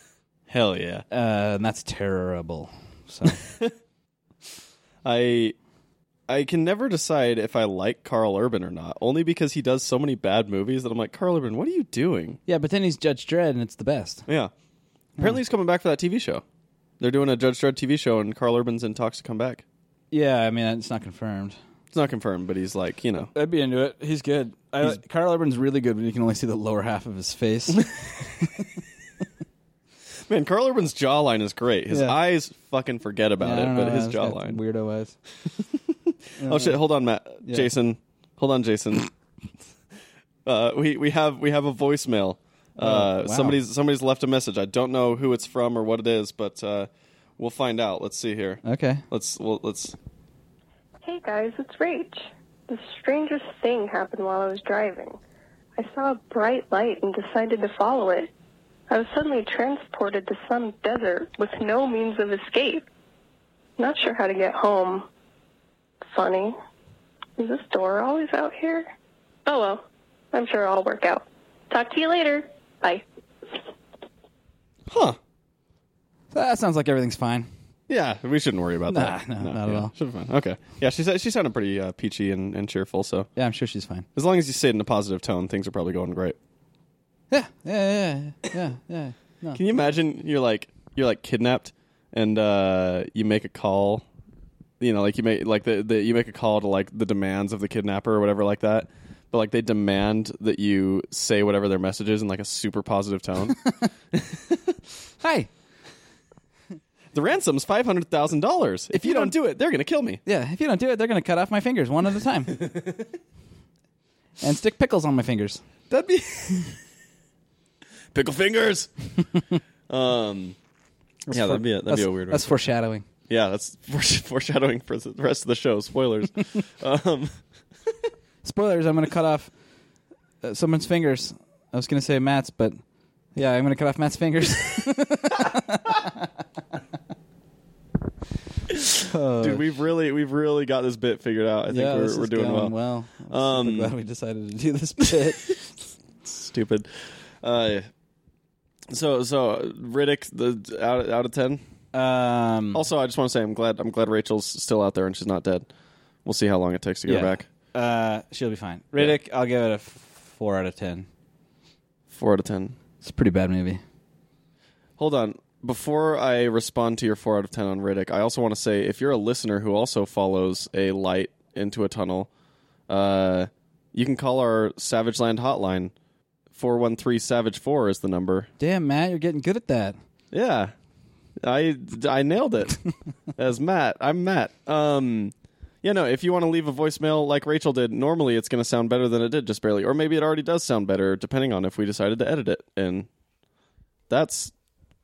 Hell yeah. Uh, and that's terrible. So I I can never decide if I like Carl Urban or not, only because he does so many bad movies that I'm like, Carl Urban, what are you doing? yeah, but then he's Judge Dredd, and it's the best. Yeah. Apparently he's coming back for that TV show. They're doing a Judge Dredd TV show and Carl Urban's in talks to come back. Yeah, I mean it's not confirmed. It's not confirmed, but he's like, you know. I'd be into it. He's good. I, Carl Urban's really good, but you can only see the lower half of his face. Man, Carl Urban's jawline is great. His Yeah. eyes fucking forget about Yeah, I it, don't but know, his it's got jawline. weirdo eyes. Oh Um, shit! Hold on, Matt. Jason, hold on, Jason. uh, we we have we have a voicemail. Uh, Oh, wow. Somebody's somebody's left a message. I don't know who it's from or what it is, but uh, we'll find out. Let's see here. Okay. Let's well, let's. Hey guys, it's Rach. The strangest thing happened while I was driving. I saw a bright light and decided to follow it. I was suddenly transported to some desert with no means of escape. Not sure how to get home. Funny. Is this door always out here? Oh well, I'm sure it'll all work out. Talk to you later. Bye. Huh? That sounds like everything's fine. Yeah, we shouldn't worry about Nah, that. no, not at yeah, all. Should be fine. Okay. Yeah, she sa- she sounded pretty uh, peachy and, and cheerful. So Yeah, I'm sure she's fine. as long as you say it in a positive tone, things are probably going great. Yeah, yeah, yeah, yeah, yeah. No. Can you imagine you're like you're like kidnapped and uh you make a call you know like you make like the, the you make a call to like the demands of the kidnapper or whatever like that but like they demand that you say whatever their message is in like a super positive tone Hi. the ransom's $500,000 if you don't do it they're going to kill me Yeah, if you don't do it, they're gonna cut off my fingers one at a time, and stick pickles on my fingers. that'd be pickle fingers um yeah, that'd be a, that'd be That's- a weird one. That's foreshadowing. Yeah, that's foreshadowing for the rest of the show. Spoilers. um, Spoilers: I'm gonna cut off uh, someone's fingers. I was gonna say Matt's, but yeah, I'm gonna cut off Matt's fingers. Dude, we've really we've really got this bit figured out. I think Oh, Uh, yeah, this we're, we're is doing well. going well. I'm Um, super glad we decided to do this bit. Stupid. Uh, so so Riddick the out out of ten. um, Also, I just want to say I'm glad I'm glad Rachel's still out there and she's not dead. We'll see how long it takes to get her yeah. back. Uh, she'll be fine. Riddick, I'll give it a f- four out of ten. Four out of ten. It's a pretty bad movie. Hold on. Before I respond to your four out of ten on Riddick, I also want to say if you're a listener who also follows a light into a tunnel, uh, you can call our Savage Land hotline. Four one three Savage Four is the number. Damn, Matt, you're getting good at that. Yeah. I I nailed it. As Matt, I'm Matt. Um yeah, no, if you want to leave a voicemail like Rachel did, normally it's going to sound better than it did just barely or maybe it already does sound better depending on if we decided to edit it and that's